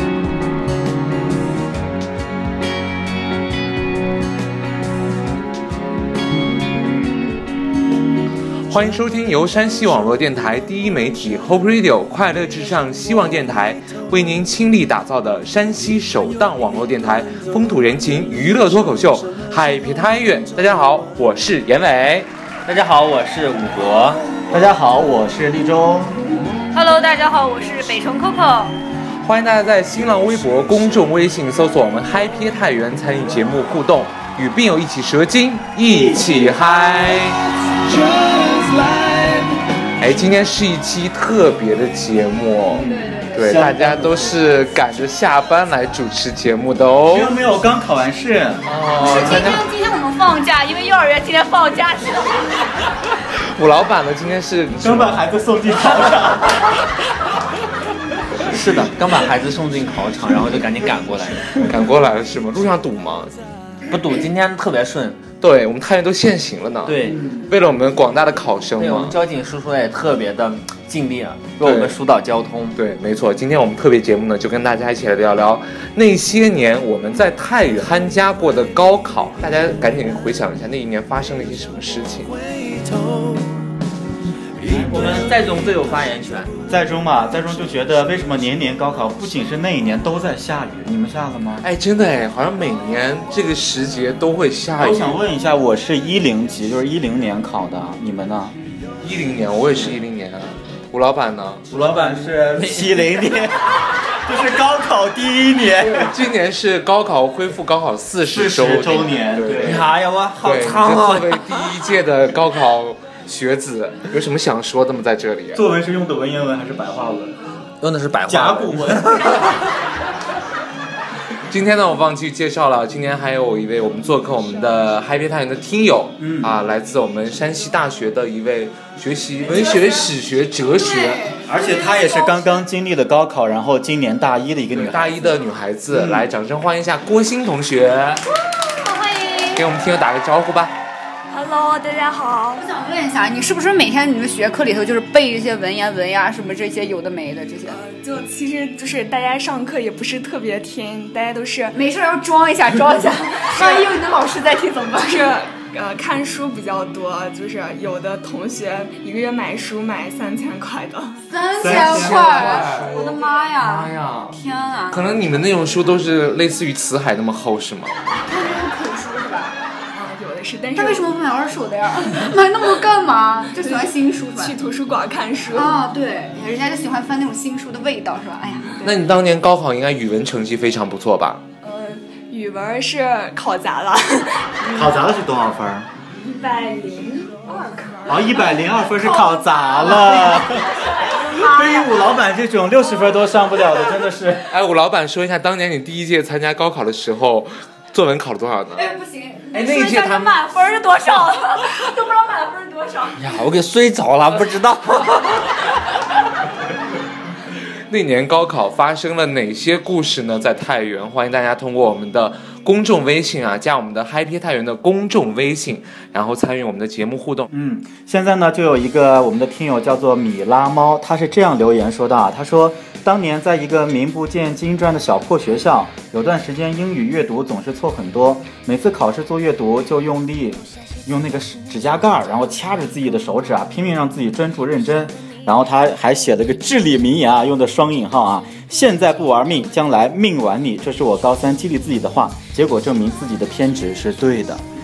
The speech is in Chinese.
欢迎收听由山西网络电台第一媒体 Hope Radio 快乐至上希望电台为您倾力打造的山西首档网络电台风土人情娱乐脱口秀《海皮太远》。大家好，我是严伟。大家好，我是武博。大家好，我是立中。 Hello，大家好，我是北城 Coco。欢迎大家在新浪微博、公众微信搜索我们嗨皮太原，参与节目互动，与病友一起蛇精，一起嗨。哎，今天是一期特别的节目，哦对大家都是赶着下班来主持节目的哦没。有没有，刚考完试。哦，大今家天今天我们放假，因为幼儿园今天放假。武老板呢？今天是刚把孩子送进考场。 是的，刚把孩子送进考场，然后就赶紧赶过来。赶过来了是吗？路上堵吗？不堵，今天特别顺。对我们太原都限行了呢。，对，为了我们广大的考生对我嘛们。交警叔叔也特别的尽力啊，为我们疏导交通。对，没错，今天我们特别节目呢，就跟大家一起来聊聊那些年我们在太原参加过的高考。大家赶紧回想一下那一年发生了一些什么事情。我们在中最有发言权。在中嘛，在中就觉得为什么年年高考，不仅是那一年都在下雨，你们下了吗？哎，真的哎，好像每年这个时节都会下哎我雨。想问一下，我是一零级，就是一零年考的，你们呢？一零年，我也是一零年啊。吴老板呢？吴老板是 七零年，就是高考第一 年，今年是高考恢复高考四十周40周年对哎呀，我好对，苍你啊作！为第一届的高考学子，有什么想说的吗？在这里，作文是用的文言文还是白话文？用的是白甲话骨文。文。 今天呢，我忘记介绍了，今天还有一位我们做客我们的 Happy 太原的听友，嗯啊，来自我们山西大学的一位学习文学、史学、哲学，而且她也是刚刚经历了高考，然后今年大一的一个女孩。大一的女孩子，来，掌声欢迎一下郭鑫同学， 欢迎。给我们听友打个招呼吧。 Hello，大家好。我想问一下，你是不是每天你们学科里头就是背一些文言文呀，什么这些有的没的这些？就其实就是大家上课也不是特别听，大家都是没事儿要装一下，装一 下，万一有你的老师在听怎么办？就是呃看书比较多，就是有的同学一个月买书买三千块的，三千块，我的妈呀！哎呀，天啊！可能你们那种书都是类似于辞海那么厚是吗？啊、有的是，但是他为什么不买二手的呀？ 买那么多干嘛？就喜欢新书是吧去图书馆看书？啊，对，人家就喜欢翻那种新书的味道是吧？哎呀，那你当年高考应该语文成绩非常不错吧？呃，语文是考砸了，考砸了是多少分？ 一百零二科。啊，一百零二分是考砸 了。对于武老板这种六十分都上不了的，真的是。哎，我老板说一下，当年你第一届参加高考的时候，作文考了多少呢？哎不行，哎，那一届他们满分是多少？ 都不知道满分是多少。哎呀，我给睡着 了，不知道。那年高考发生了哪些故事呢？在太原，欢迎大家通过我们的公众微信啊，加我们的 Happy 太原的公众微信，然后参与我们的节目互动。嗯，现在呢，就有一个我们的听友叫做米拉猫，他是这样留言说的啊，他说当年在一个名不见经传的小破学校，有段时间英语阅读总是错很多，每次考试做阅读就用力用那个指甲盖儿，然后掐着自己的手指啊，拼命让自己专注认真。然后他还写了个至理名言啊，用的双引号啊，现在不玩命，将来命玩你，这是我高三激励自己的话。结果证明自己的偏执是对的。